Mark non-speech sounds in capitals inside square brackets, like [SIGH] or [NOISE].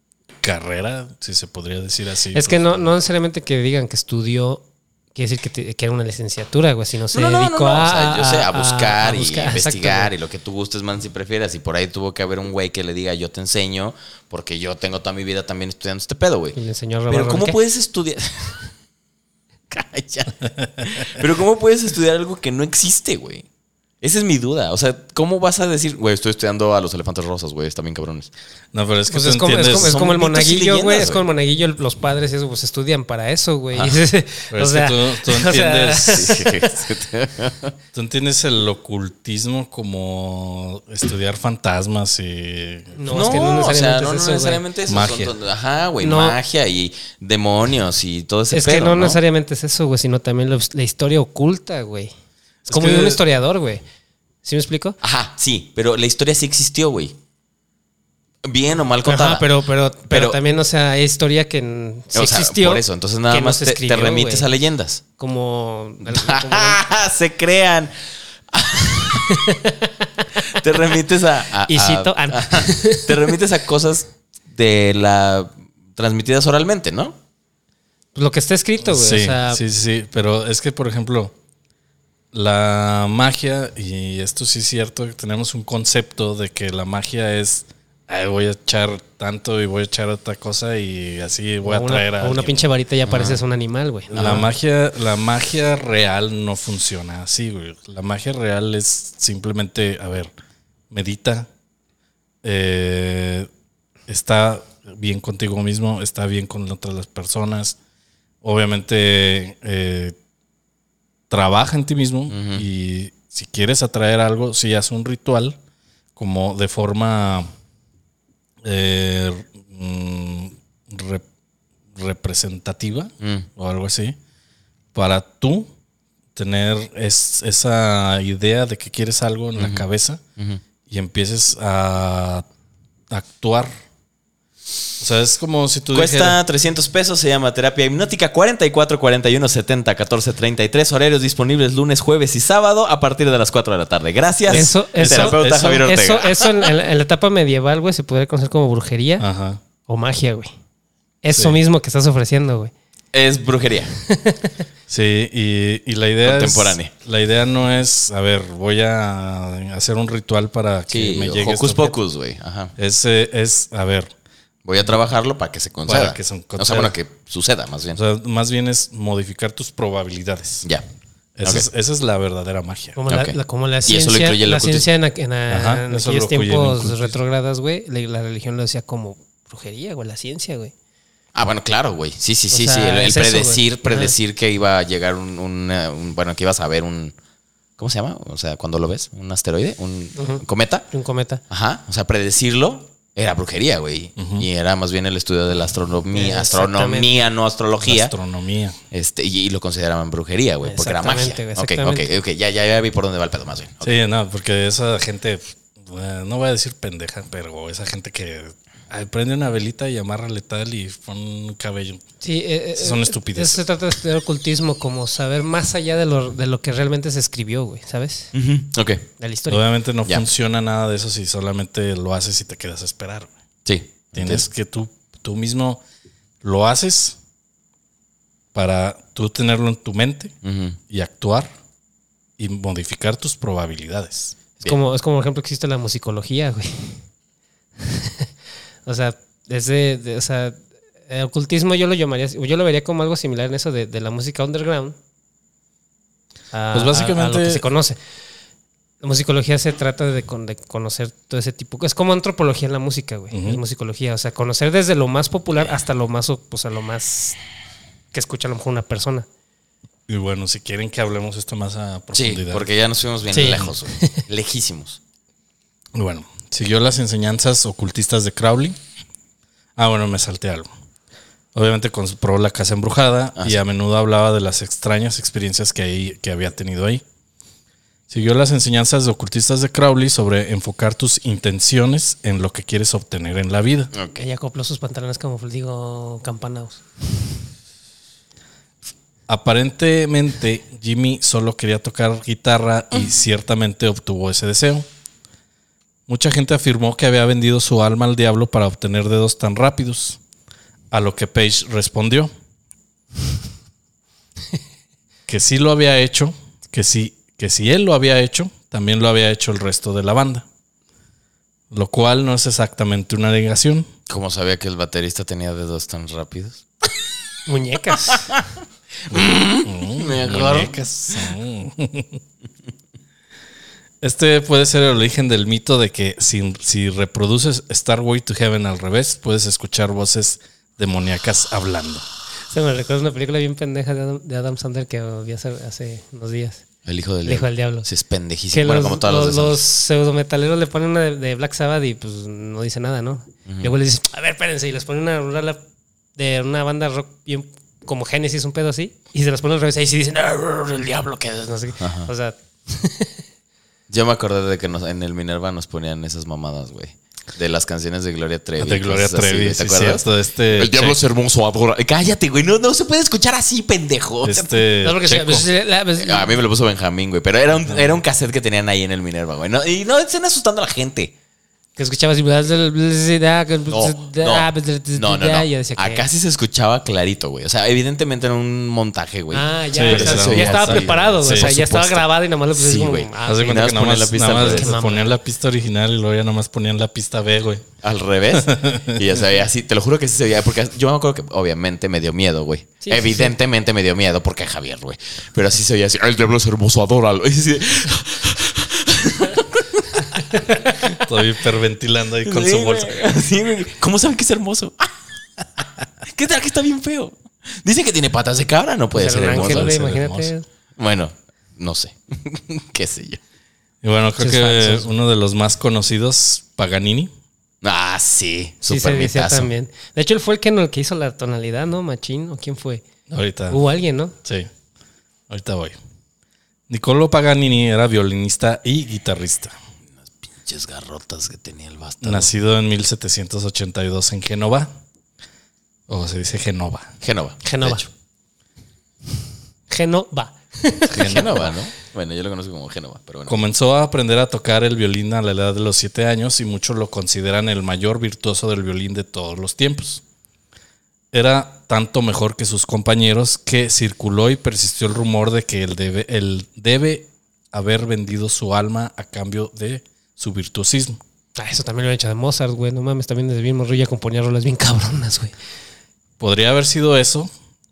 carrera, si se podría decir así. Es que no, no necesariamente que digan que estudió, quiere decir que, te- que era una licenciatura, güey, sino se no, no, no, dedicó no, a, o sea, yo sé, a buscar y buscar, exacto, investigar güey. y lo que tú gustes, man, si prefieras. Y por ahí tuvo que haber un güey que le diga, yo te enseño, porque yo tengo toda mi vida también estudiando este pedo, güey. Y le enseñó a robar Pero ¿cómo ¿qué? puedes estudiar? [LAUGHS] Calla. Pero ¿cómo puedes estudiar algo que no existe, güey? Esa es mi duda. O sea, ¿cómo vas a decir, güey, estoy estudiando a los elefantes rosas, güey? Están bien cabrones. No, pero es que Pues tú es como, es entiendes. como- es son como el mitos y monaguillo, güey. leyendas, Es como el monaguillo, el- los padres y eso, pues estudian para eso, güey. [LAUGHS] o Pero es sea, que tú, tú [LAUGHS] o sea, entiendes, tú entiendes el ocultismo como estudiar fantasmas y [LAUGHS] no, [LAUGHS] No, es que no o necesariamente sea, es no, no eso, güey. necesariamente eso. Magia. Son todo- ajá, güey, No. magia y demonios y todo ese Es pedo, que no, necesariamente es eso, güey, sino también la, la historia oculta, güey. Es como que- de un historiador, güey. ¿Sí me explico? Ajá, sí, pero la historia sí existió, güey. Bien o mal contada. Ajá, pero, pero, pero, Pero- también, o sea, hay historia que n- sí O sea, existió. Por eso, entonces nada que no más se te, te escribió, remites güey. a leyendas. Como. [LAUGHS] se [LAUGHS] crean. te remites a, a- Y a- cito- ah, no. a- te remites a cosas de la transmitidas oralmente, ¿no? lo que está escrito, güey. sí, o sea, sí, sí, sí, pero es que, por ejemplo, la magia, y esto sí es cierto, que tenemos un concepto de que la magia es, "Ay, voy a echar tanto y voy a echar otra cosa y así voy o a traer una, a o una alguien". pinche varita ya pareces un animal, güey. La magia, la magia real no funciona así, güey. La magia real es simplemente, a ver, medita, eh, está bien contigo mismo, está bien con otras las personas. Obviamente, eh, trabaja en ti mismo y si quieres atraer algo, si haz un ritual como de forma eh, mm, rep- representativa Mm. o algo así, para tú tener es- esa idea de que quieres algo en la cabeza y empieces a actuar. O sea, es como si tú dijeras- Cuesta 300 pesos, se llama terapia hipnótica 44 41 70 14 33 horarios disponibles lunes, jueves y sábado a partir de las 4 de la tarde. Gracias. Eso- el eso- terapeuta eso- Javier Ortega. Eso, eso en, en la- en la etapa medieval, güey, se podría conocer como brujería Ah. Ajá. o magia, güey. Eso Sí. mismo que estás ofreciendo, güey. Es brujería. Sí, y, y la idea es- Contemporánea. la idea no es, a ver, voy a hacer un ritual para que Sí, me llegue hocus esto. pocus, güey. Ajá. Es, eh, es, a ver, Voy a trabajarlo para que se conceda. que se O sea, conceda. bueno, que suceda más bien. o sea, más bien es modificar tus probabilidades. ya. Esa, Ok. es, esa es la verdadera magia. Como, la- Ok. la, como la Y eso lo ciencia, incluye el la ocultismo. ciencia en, aqu- en a- Ajá, en eso lo aquellos incluye el tiempos ocultismo. retrógradas, güey, la, la religión lo decía como brujería, güey, la ciencia, güey. Ah, bueno, claro, güey. Sí, sí, O sí, sea, sí. El, el es eso, predecir, güey. predecir que iba a llegar un, un, eh, un- bueno, que ibas a ver un, ¿cómo se llama? O sea, cuando lo ves, un asteroide, un un cometa. Un cometa. Ajá. O sea, predecirlo era brujería, güey. Y era más bien el estudio de la astronomía, Eh, Exactamente. astronomía, no astrología. Astronomía. este, y, y lo consideraban brujería, güey, porque era magia. Exactamente, güey, Ok, exactamente. ok, ok, ya, ya, ya vi por dónde va el pedo más bien. Ok. Sí, no, porque esa gente, eh, no voy a decir pendeja, pero esa gente que eh, prende una velita y amárrale tal y pon un cabello. Sí, eh, eh, Son eh, estupideces. eso Se trata de estudiar ocultismo como saber más allá de lo, de lo que realmente se escribió, güey, ¿sabes? Ujú, ok, De la historia. Obviamente no Ya. funciona nada de eso si solamente lo haces y te quedas a esperar. güey. sí. Tienes que tú, tú mismo lo haces para tú tenerlo en tu mente Ujú. y actuar y modificar tus probabilidades. Es como, es como, por ejemplo, existe la musicología, güey. [LAUGHS] o sea, es de, de- o sea, el ocultismo yo lo llamaría, yo lo vería como algo similar en eso de, de la música underground. a- Pues básicamente- a- a lo que se conoce. La musicología se trata de, con- de conocer todo ese tipo. Es como antropología en la música, güey. Ujú. Es musicología. O sea, conocer desde lo más popular hasta lo más, o o sea, lo más que escucha a lo mejor una persona. Y bueno, si quieren que hablemos esto más a profundidad. Sí, porque ya nos fuimos bien Sí. lejos, [LAUGHS] güey. lejísimos. Bueno, siguió las enseñanzas ocultistas de Crowley. Ah, bueno, me salté algo. Obviamente compró la casa embrujada Ah, y sí. a menudo hablaba de las extrañas experiencias que, ahí- que había tenido ahí. Siguió las enseñanzas de ocultistas de Crowley sobre enfocar tus intenciones en lo que quieres obtener en la vida. Ok. Ella acopló sus pantalones como digo campanados. Aparentemente, Jimmy solo quería tocar guitarra y ciertamente obtuvo ese deseo. Mucha gente afirmó que había vendido su alma al diablo para obtener dedos tan rápidos, a lo que Page respondió [LAUGHS] que sí lo había hecho, que sí, que si él lo había hecho, también lo había hecho el resto de la banda. Lo cual no es exactamente una negación. ¿Cómo sabía que el baterista tenía dedos tan rápidos? [LAUGHS] Muñecas. Mm, Me acuerdo. Este puede ser el origen del mito de que si, si reproduces Star Way to Heaven al revés, puedes escuchar voces demoníacas hablando. Se me recuerda una película bien pendeja de Adam, de Adam Sandler que vi hace, hace unos días. El hijo del El hijo del diablo. Sí, es que pendejísimo. Bueno, los, como todas las los, de los pseudometaleros le ponen una de, de Black Sabbath y pues no dice nada, ¿no? Luego le dicen, a ver, espérense, y les ponen una rola de una banda rock bien como Genesis, un pedo así, y se los ponen al revés ahí sí dicen, "Arr, el diablo que es, no sé qué. O sea, Yo me acordé de que nos- en el Minerva nos ponían esas mamadas, güey. De las canciones de Gloria Trevi. De Gloria cosas así, Trevi, güey, sí, cierto, de este el diablo Che- es hermoso, adora. Cállate, güey. No, no se puede escuchar así, pendejo. Este no porque sea- Checo. pues, la- pues, A mí me lo puso Benjamín, güey. Pero era un, era un cassette que tenían ahí en el Minerva, güey. No, y no estén asustando a la gente. que escuchabas y no, Pues, No, ah, no, no, no, no. Acá sí se escuchaba clarito, güey. O sea, evidentemente era un montaje, güey. Ah, ya, Sí, o sea, claro, ya sí, estaba sí. preparado, Sí, o sea, por ya estaba supuesto. grabado y nomás lo pusiste Sí, como, güey. ah, Haz de sí, cuenta nada que más nada ponían la más, pista nada al más revés. ponían la pista original y luego ya nada más ponían la pista B, güey. Al revés. y ya se veía así. Te lo juro que sí se veía. Porque yo me acuerdo que obviamente me dio miedo, güey. Sí, sí, Evidentemente me dio miedo porque Javier, güey. Pero así se veía así. El diablo es hermoso, adóralo. [LAUGHS] Y así de- Estoy hiperventilando ahí con Sí, su güey. bolsa. Sí, güey. ¿Cómo saben que es hermoso? [LAUGHS] ¿Qué tal que está bien feo? Dice que tiene patas de cabra, no puede Era ser un hermoso. Pues ángel, debe güey, ser imagínate. hermoso. Bueno, no sé. [LAUGHS] ¿Qué sé yo? Y bueno, creo Muchos que falsos. uno de los más conocidos, Paganini. Ah, sí. Sí, Super se decía mitazo. también. De hecho, él fue el que, el que hizo la tonalidad, ¿no? Machín, ¿o quién fue? Ah. Ahorita. Hubo alguien, ¿no? Sí. Ahorita voy. Niccolo Paganini era violinista y guitarrista. Pinches garrotas que tenía el bastardo. Nacido en 1782 en Génova. O se dice Genova. Génova. de Genova. hecho. Genova. Génova, ¿no? Bueno, yo lo conozco como Génova, pero bueno. Comenzó a aprender a tocar el violín a la edad de los 7 años y muchos lo consideran el mayor virtuoso del violín de todos los tiempos. Era tanto mejor que sus compañeros que circuló y persistió el rumor de que él debe, él debe haber vendido su alma a cambio de su virtuosismo. Ah, eso también lo he hecho de Mozart, güey. No mames, también desde bien morrilla componía rolas bien cabronas, güey. Podría haber sido eso,